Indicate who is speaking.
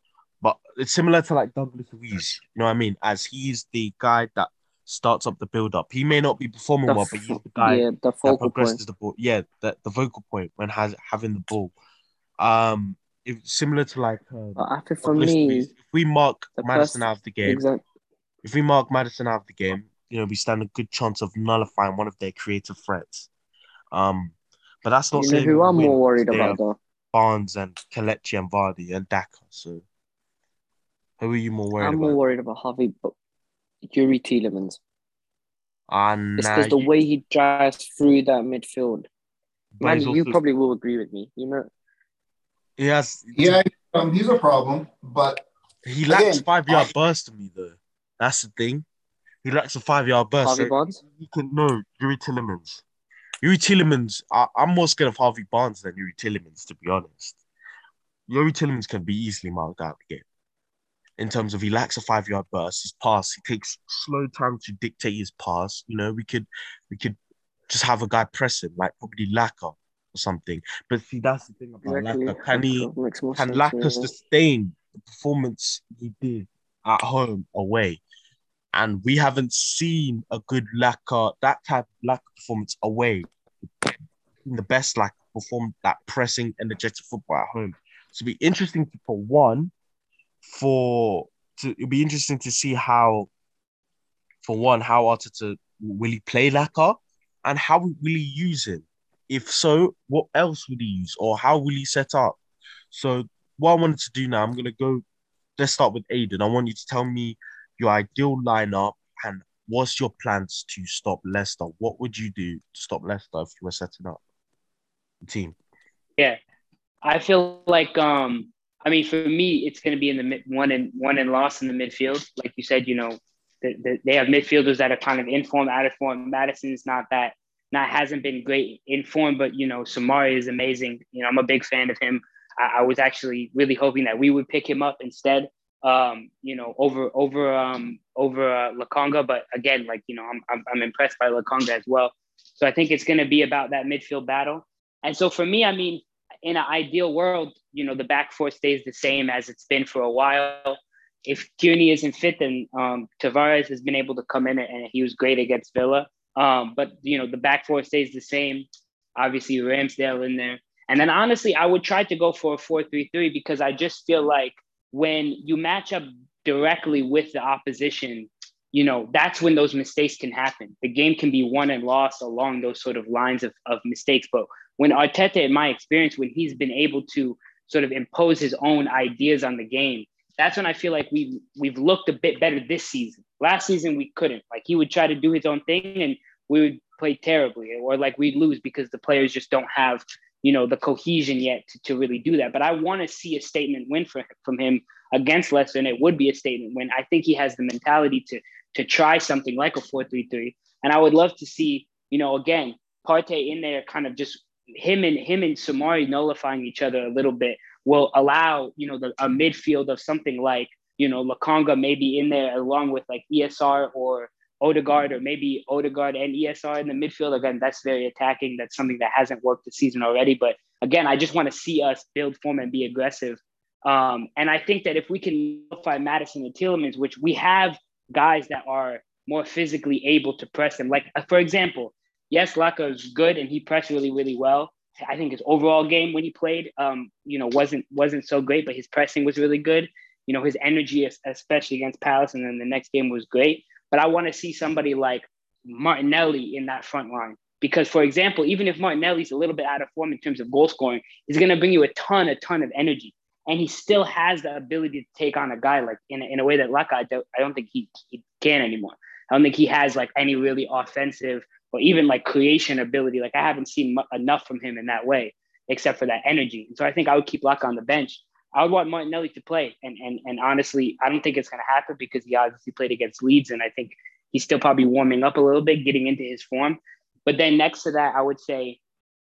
Speaker 1: But it's similar to like Douglas Luiz, you know what I mean? As he's the guy that starts up the build up. He may not be performing the well, but he's the guy yeah, the that progresses point. the ball. Yeah, the, the vocal point when has having the ball. Um, if, similar to like.
Speaker 2: Uh, I think for me,
Speaker 1: if we mark Maddison out of the game, exactly. if we mark Maddison out of the game, you know, we stand a good chance of nullifying one of their creative threats. Um, but that's not
Speaker 2: you
Speaker 1: saying
Speaker 2: who I'm more worried about though.
Speaker 1: Barnes and Kelechi and Vardy and Daka. So who are you more worried about?
Speaker 2: I'm
Speaker 1: about?
Speaker 2: more worried about Harvey, but Youri Tielemans.
Speaker 1: And
Speaker 2: it's because the way he drives through that midfield. Man, you probably will agree with me. You know.
Speaker 1: Yes.
Speaker 3: Yeah, um, he's a problem, but
Speaker 1: he lacks again, five yard I... burst to me though. That's the thing. He lacks a five yard burst.
Speaker 2: Harvey so Barnes?
Speaker 1: He can no Youri Tielemans. Youri Tielemans, I, am more scared of Harvey Barnes than Youri Tielemans, to be honest. Youri Tielemans can be easily marked out again. In terms of he lacks a five yard burst, his pass, he takes slow time to dictate his pass. You know, we could we could just have a guy pressing, like probably Laka or something. But see, that's the thing about exactly. Laka. Can he can Laka yeah. sustain the performance he did at home away? And we haven't seen a good Laka, that type of Laka performance away. The best like perform that pressing energetic football at home. So it'll be interesting to, for one, for to it'll be interesting to see how, for one, how Arteta will he play Laka, and how will he use him. If so, what else would he use, or how will he set up? So what I wanted to do now, I'm gonna go. Let's start with Aden. I want you to tell me your ideal lineup and what's your plans to stop Leicester. What would you do to stop Leicester if you were setting up the team?
Speaker 4: Yeah, I feel like um I mean for me it's going to be in the mid, one and one and loss in the midfield. Like you said, you know, the, the, they have midfielders that are kind of in form, out of form. Maddison's not that not hasn't been great in form, but you know, Soumaré is amazing. You know, I'm a big fan of him. I was actually really hoping that we would pick him up instead. Um, you know, over over um over uh, Lokonga, but again, like you know, I'm I'm, I'm impressed by Lokonga as well. So I think it's going to be about that midfield battle. And so for me, I mean, in an ideal world, you know, the back four stays the same as it's been for a while. If Tierney isn't fit, then um, Tavares has been able to come in and he was great against Villa. Um, but you know, the back four stays the same. Obviously, Ramsdale in there. And then honestly, I would try to go for a 4-3-3 because I just feel like when you match up directly with the opposition, you know, that's when those mistakes can happen. The game can be won and lost along those sort of lines of, of mistakes. But when Arteta, in my experience, when he's been able to sort of impose his own ideas on the game, that's when I feel like we've we've looked a bit better this season. Last season we couldn't. Like he would try to do his own thing and we would play terribly, or like we'd lose because the players just don't have you know the cohesion yet to, to really do that. But I want to see a statement win for, from him against Leicester, and it would be a statement win. I think he has the mentality to to try something like a four three three, and I would love to see you know again Partey in there, kind of just him and him and Soumaré nullifying each other a little bit will allow you know the, a midfield of something like you know Lokonga maybe in there along with like ESR or Odegaard or maybe Odegaard and ESR in the midfield. Again, that's very attacking. That's something that hasn't worked this season already. But again, I just want to see us build form and be aggressive. Um, and I think that if we can nullify Maddison and Tielemans, which we have guys that are more physically able to press them, like for example, yes, Laka is good and he pressed really, really well. I think his overall game when he played, um, you know, wasn't wasn't so great, but his pressing was really good. You know, his energy, especially against Palace, and then the next game was great. But I want to see somebody like Martinelli in that front line because, for example, even if Martinelli's a little bit out of form in terms of goal scoring, he's going to bring you a ton, a ton of energy, and he still has the ability to take on a guy like in a, in a way that Laka, I don't, I don't think he, he can anymore. I don't think he has like any really offensive or even like creation ability. Like I haven't seen m- enough from him in that way, except for that energy. And so I think I would keep Laka on the bench. I would want Martinelli to play. And and and honestly, I don't think it's gonna happen because he obviously played against Leeds and I think he's still probably warming up a little bit, getting into his form. But then next to that, I would say